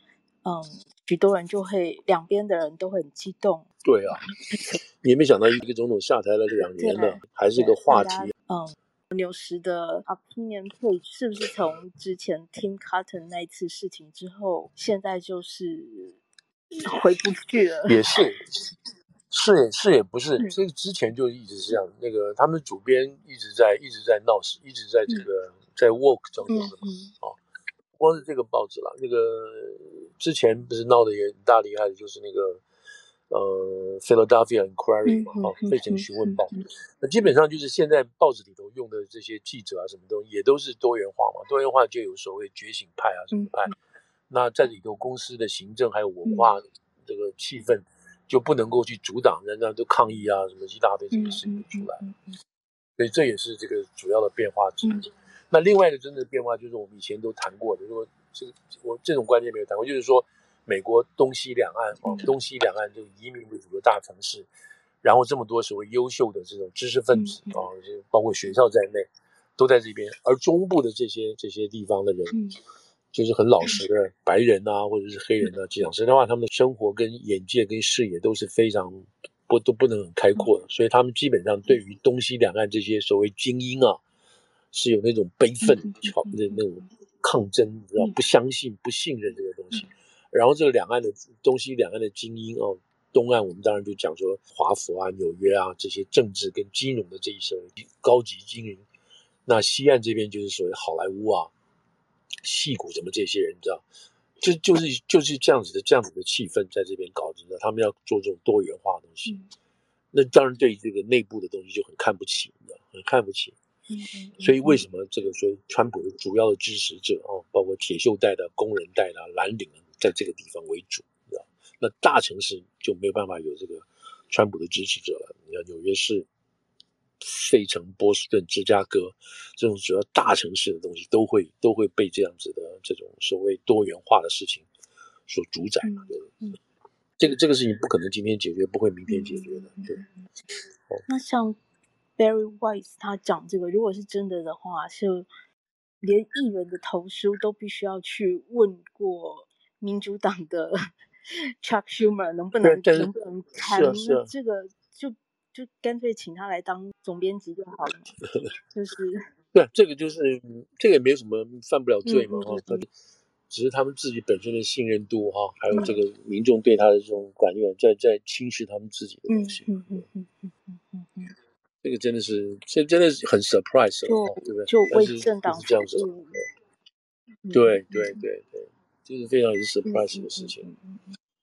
嗯，许多人就会两边的人都会很激动。对啊，你也没想到一个总统下台了两年了，还是个话题。嗯。牛时的 opinion page 是不是从之前 Tim Cotton 那一次事情之后，现在就是 回不去了？也是，是也是也不是，这个之前就一直是这样。那个他们主编一直在一直在闹事，一直在这个、嗯、在 work 中的嘛。哦，光是这个报纸了，那个之前不是闹得也很大厉害的，就是那个。呃，Philadelphia Inquirer 嘛，哦，费城询问报，那基本上就是现在报纸里头用的这些记者啊，什么东西也都是多元化嘛，多元化就有所谓觉醒派啊，什么派，那在里头公司的行政还有文化这个气氛就不能够去阻挡，人家都抗议啊，什么一大堆这个事情出来，所以这也是这个主要的变化之一。那另外一个真正的变化就是我们以前都谈过的，如果这个我这种观念没有谈过，就是说。美国东西两岸啊，东西两岸这个移民为主的大城市，然后这么多所谓优秀的这种知识分子啊，包括学校在内，都在这边。而中部的这些这些地方的人，就是很老实的白人啊，或者是黑人啊，这样。实在话，他们的生活跟眼界跟视野都是非常不都不能很开阔的，所以他们基本上对于东西两岸这些所谓精英啊，是有那种悲愤的那种。抗争，你知道，不相信、不信任这个东西。然后这个两岸的东西，两岸的精英哦，东岸我们当然就讲说华府啊、纽约啊这些政治跟金融的这一些高级精英。那西岸这边就是所谓好莱坞啊、矽谷什么这些人，你知道，就就是就是这样子的这样子的气氛在这边搞的，知道。他们要做这种多元化的东西，那当然对这个内部的东西就很看不起，你知道，很看不起。所以为什么这个说川普的主要的支持者啊，包括铁锈带的、工人带的、蓝领的，在这个地方为主，你知道？那大城市就没有办法有这个川普的支持者了。你看纽约市。费城、波士顿、芝加哥这种主要大城市的东西，都会都会被这样子的这种所谓多元化的事情所主宰。嗯，嗯，这个这个事情不可能今天解决，不会明天解决的。对。那像 Barry Weiss 他讲这个，如果是真的的话，是连议员的投书都必须要去问过民主党的 Chuck Schumer 能不能能不能谈这个就。就干脆请他来当总编辑就好了，就是对，这个就是这个也没有什么犯不了罪嘛哈，只是他们自己本身的信任度哈，还有这个民众对他的这种感觉，在在侵蚀他们自己的东西。嗯嗯嗯嗯嗯嗯嗯，这个真的是，这真的是很 surprise 了，对不对？就为政党是这样子的，对对对对，就是非常是 surprise 的事情。